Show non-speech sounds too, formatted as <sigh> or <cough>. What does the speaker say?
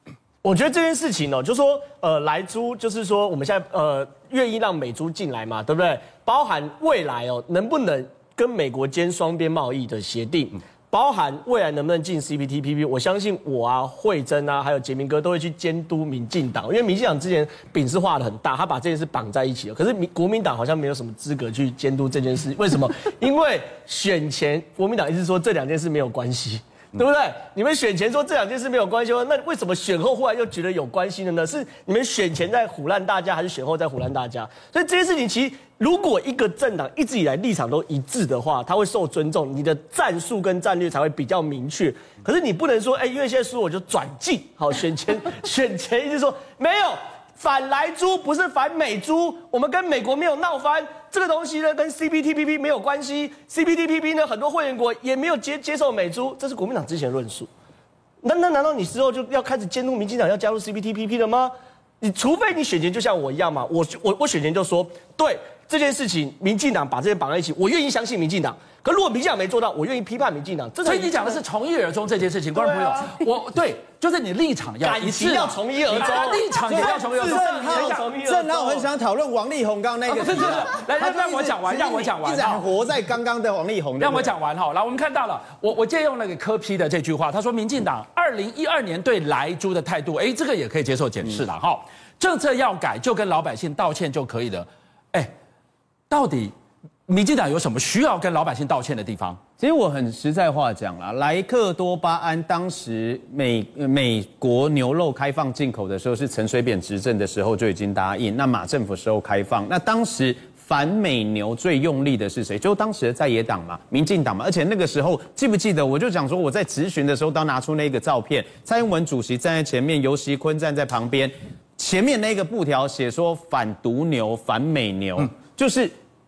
我觉得这件事情呢，就是说呃，来租就是说我们现在呃愿意让美租进来嘛，对不对？包含未来哦，能不能跟美国签双边贸易的协定？包含未来能不能进 CPTPP，我相信我啊、慧珍啊，还有杰明哥都会去监督民进党，因为民进党之前饼是画的很大，他把这件事绑在一起了。可是民国民党好像没有什么资格去监督这件事，<laughs> 为什么？因为选前国民党一直说这两件事没有关系。对不对？你们选前说这两件事没有关系吗？那为什么选后忽然又觉得有关系了呢？是你们选前在唬烂大家，还是选后在唬烂大家？所以这些事情，其实如果一个政党一直以来立场都一致的话，他会受尊重，你的战术跟战略才会比较明确。可是你不能说，哎，因为现在输我就转进。好，选前 <laughs> 选前一直说没有。反莱猪不是反美猪，我们跟美国没有闹翻，这个东西呢跟 CPTPP 没有关系，CPTPP 呢很多会员国也没有接接受美猪，这是国民党之前论述。那那难道你之后就要开始监督民进党要加入 CPTPP 了吗？你除非你选前就像我一样嘛，我我我选前就说对。这件事情，民进党把这些绑在一起，我愿意相信民进党。可如果民进党没做到，我愿意批判民进党。所以你讲的是从一而终这件事情，观众朋友，我对，就是你立场要一致，要从一而终，立场也要从一而终。正好很想讨论王力宏刚刚那个，是是是，来让让我讲完，让我讲完，一直活在刚刚的王力宏，让我讲完哈。来，我们看到了，我我借用那个柯批的这句话，他说民进党二零一二年对莱猪的态度，哎，这个也可以接受检视了哈。政策要改，就跟老百姓道歉就可以了，哎。到底民进党有什么需要跟老百姓道歉的地方？其实我很实在话讲啦，莱克多巴胺当时美美国牛肉开放进口的时候，是陈水扁执政的时候就已经答应。那马政府时候开放，那当时反美牛最用力的是谁？就当时的在野党嘛，民进党嘛。而且那个时候记不记得？我就讲说我在质询的时候，当拿出那个照片，蔡英文主席站在前面，尤锡坤站在旁边，前面那个布条写说反毒牛、反美牛，嗯、就是。